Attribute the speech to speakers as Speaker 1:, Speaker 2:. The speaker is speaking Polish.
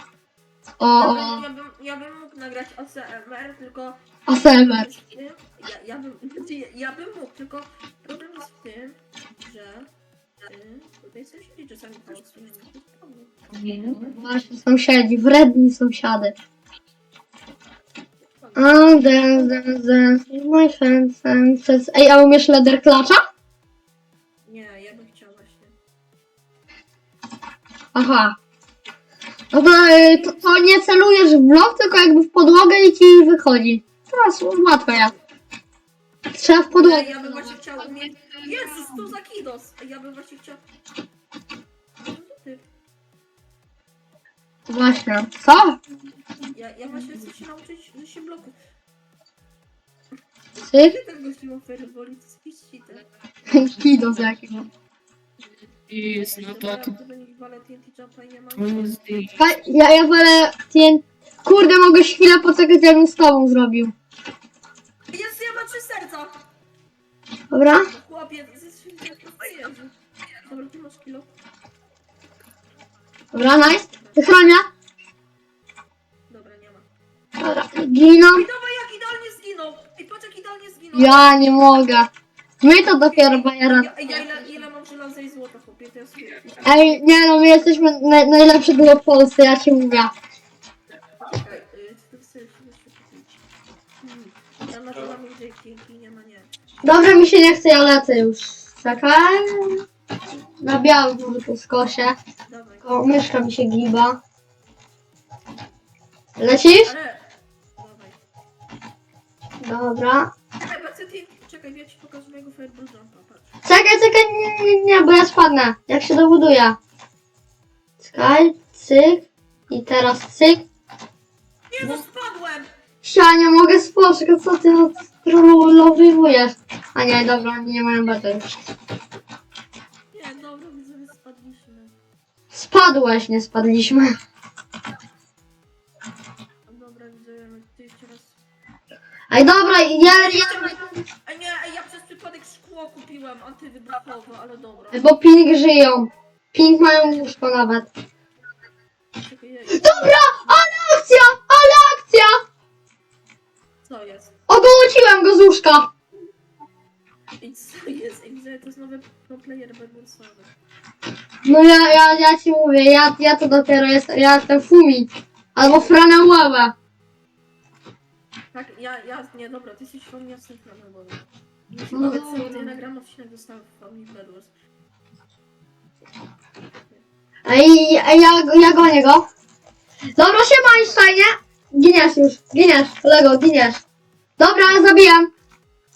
Speaker 1: O, o,
Speaker 2: Ja bym, ja bym mógł nagrać ASMR, tylko...
Speaker 1: ASMR.
Speaker 2: Ja, ja, bym, znaczy, ja, bym mógł, tylko problem jest w tym, że... y, Tutaj sąsiedzi czasami problem.
Speaker 1: Właśnie sąsiedzi, wredni sąsiady. A, dance, dance, dance, my friends, friends. Ej, a umiesz leder klacza?
Speaker 2: Nie, ja bym chciał właśnie.
Speaker 1: Aha. No to, y, to, to nie celujesz w blok, tylko jakby w podłogę i ci wychodzi. Teraz łatwe ja. Trzeba w podłogę.
Speaker 2: ja bym właśnie chciał umieć... Jezus, tu za kidos! Ja bym właśnie chciał... To ty?
Speaker 1: Właśnie. Co?
Speaker 2: Ja, ja właśnie chcę się nauczyć się bloków.
Speaker 1: Cyk?
Speaker 2: Ty ten gościu ma fireboli, to jest jakiś cheater.
Speaker 1: Kido z jakiego.
Speaker 3: Jest, no to
Speaker 2: TNT i
Speaker 3: jest.
Speaker 1: Fa- Ja, ja wolę TN... Kurde, mogę chwilę poczekać, jakbym z tobą zrobił.
Speaker 2: Jest, ja mam trzy serca!
Speaker 1: Dobra?
Speaker 2: Chłopie, Jezu. Dobra, ty masz kilo.
Speaker 1: Dobra, nice. Wychrania.
Speaker 2: Dobra, nie ma.
Speaker 1: Dobra, giną.
Speaker 2: I dawaj, jak idealnie zginął! Ej, patrz, jak idealnie zginął!
Speaker 1: Ja nie mogę. My to dopiero bajeran.
Speaker 2: Ja, ja ile, ile mam żelaza i złota,
Speaker 1: Ej, nie no, my jesteśmy na, najlepsze było w Polsce, ja ci mówię.
Speaker 2: Czekaj.
Speaker 1: Dobrze mi się nie chce, ja lecę już. Czekaj. Na białym tu skosie.
Speaker 2: Dawaj.
Speaker 1: O, myszka mi się giba. Lecisz? Dobra.
Speaker 2: Czekaj, czekaj, ja ci pokażę mojego fireball jumpa.
Speaker 1: Czekaj, czekaj, nie, nie, nie, bo ja spadnę. Jak się dobuduje. Czekaj, cyk. I teraz cyk.
Speaker 2: Nie, no spadłem!
Speaker 1: Ja nie mogę spoczek, co ty odtrolowujesz? A nie, dobra, oni nie mają już.
Speaker 2: Nie, dobra, widzowie, spadliśmy.
Speaker 1: Spadłeś, nie spadliśmy.
Speaker 2: Dobra, widzowie, my tu jeszcze raz...
Speaker 1: Ej, dobra, ja, ja...
Speaker 2: szkło kupiłem antywybuchowe, ale dobra.
Speaker 1: Bo ping żyją. Ping mają łóżko nawet.
Speaker 2: Czekaj.
Speaker 1: Dobra, ale akcja, ale akcja!
Speaker 2: Co jest?
Speaker 1: Ogołociłem go z łóżka.
Speaker 2: I co jest? Ej, widzowie, to jest nowy pro player Bedwarsowy.
Speaker 1: No ja, ja, ja ci mówię, ja, ja to dopiero jestem, ja jestem Fumi. Albo Franełewe.
Speaker 2: Tak, ja, ja, nie, dobra, ty jesteś from jasny framework.
Speaker 1: No
Speaker 2: Nawet
Speaker 1: dobra.
Speaker 2: sobie ja nagram odcinek dostałem w Family Bedwars.
Speaker 1: Ej ja, ja go. Dobra, siema Einsteinie. Giniesz już, giniesz, kolego, giniesz. Dobra, zabiłem.